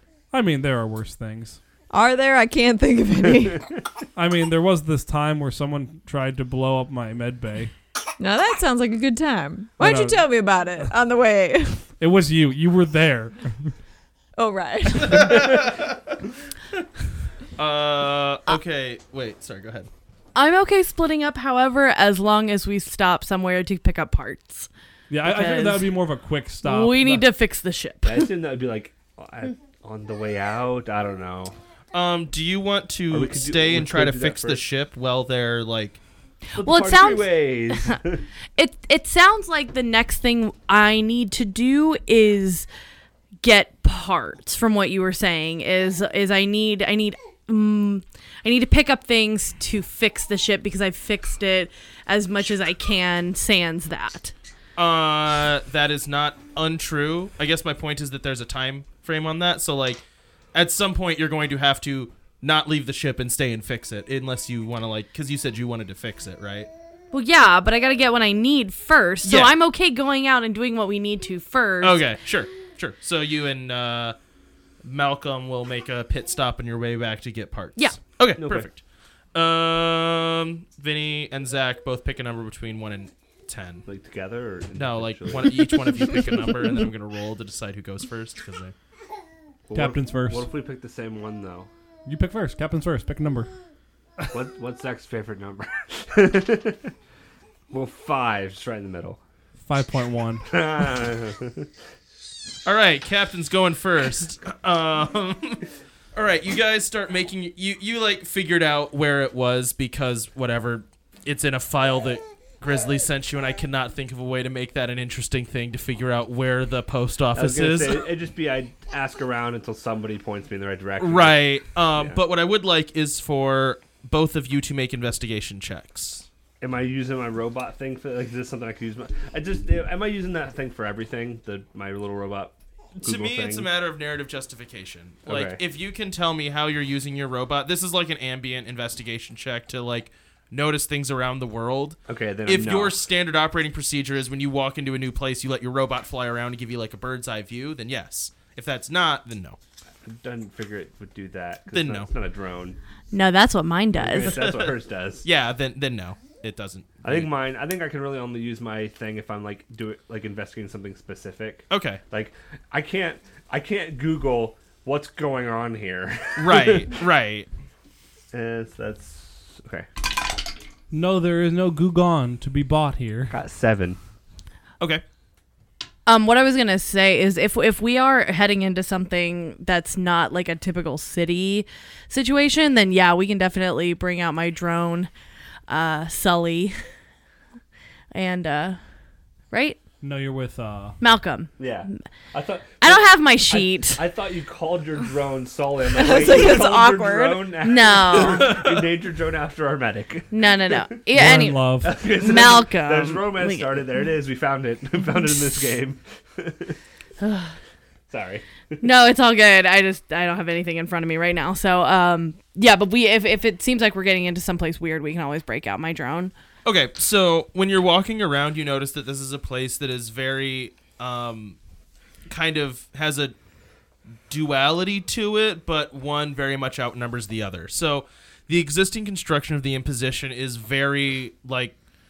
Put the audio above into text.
I mean, there are worse things. Are there? I can't think of any. now I mean, there was this time where someone tried to blow up my med bay. that sounds like a good time. Why don't you Well, no. tell me about it on the way? It was you. You were there. oh right. Uh, okay. Wait. Sorry. Go ahead. I'm okay splitting up, however, as long as we stop somewhere to pick up parts. Yeah, I, I figured that Because would be more of a quick stop. we need But- to fix the ship. I assume that would be like Hmm. uh, on the way out. I don't know. Um, do you want Or we to could do- stay we and try could to do that fix the first. ship while they're like Well, it sounds- ways. It it sounds like the next thing I need to do is get parts from what you were saying is is I need I need mm, I need to pick up things to fix the ship because I've fixed it as much as I can sans that. Uh, that is not untrue. I guess my point is that there's a time frame on that. So like, at some point you're going to have to not leave the ship and stay and fix it unless you want to like because you said you wanted to fix it right Well, yeah, but I got to get what I need first. So Yeah. Oh. I'm okay going out and doing what we need to first. okay sure sure so you and uh malcolm will make a pit stop on your way back to get parts Yeah. okay Okay. perfect um vinny and zach both pick a number between one and ten like together or no like individually? one each one of you pick a number and then i'm gonna roll to decide who goes first because i Well, Captain's what if, first. What if we pick the same one though? You pick first. Captain's first. Pick a number. What what's Zach's favorite number? well, five, just right in the middle. Five point one. All right, captain's going first. Um, all right, you guys start making you you like figured out where it was because whatever, it's in a file that Grizzly sent you, and I cannot think of a way to make that an interesting thing to figure out where the post I was office gonna is. say it'd just be I'd ask around until somebody points me in the right direction. right. Um, Yeah. But what I would like is for both of you to make investigation checks. Am I using my robot thing for like is this something I could use my I just am I using that thing for everything? The my little robot Google to me, thing? it's a matter of narrative justification. Like, Okay. if you can tell me how you're using your robot, this is like an ambient investigation check to like notice things around the world. Okay, then if I'm not. your standard operating procedure is when you walk into a new place, you let your robot fly around and give you like a bird's eye view, then yes. If that's not, then no. I didn't figure it would do that. 'cause Then it's not, no. it's not a drone. No, that's what mine does. That's what hers does. Yeah, then then no. It doesn't. I think mine. I think I can really only use my thing if I'm like do it like investigating something specific. Okay. Like I can't I can't Google what's going on here. Right. right. and that's okay. No, there is no Gugon to be bought here. Got seven. Okay. Um, what I was gonna say is if if we are heading into something that's not like a typical city situation, then yeah, we can definitely bring out my drone, uh, Sully, and uh, right, No, you're with uh Malcolm. Yeah. I thought I don't have my sheet. I thought you called your drone Sully. I'm Like, was like, wait, you that's called awkward. Your drone after, no, you named your drone after our medic. no, no, no. We're Yeah, in anyway. love. Malcolm. There's romance We- started. There it is. We found it. We found it in this game. Sorry. No, it's all good. I just I don't have anything in front of me right now. So um, yeah, but we if if it seems like we're getting into someplace weird, we can always break out my drone. Okay, so when you're walking around, you notice that this is a place that is very um kind of has a duality to it, but one very much outnumbers the other. So the existing construction of the imposition is very like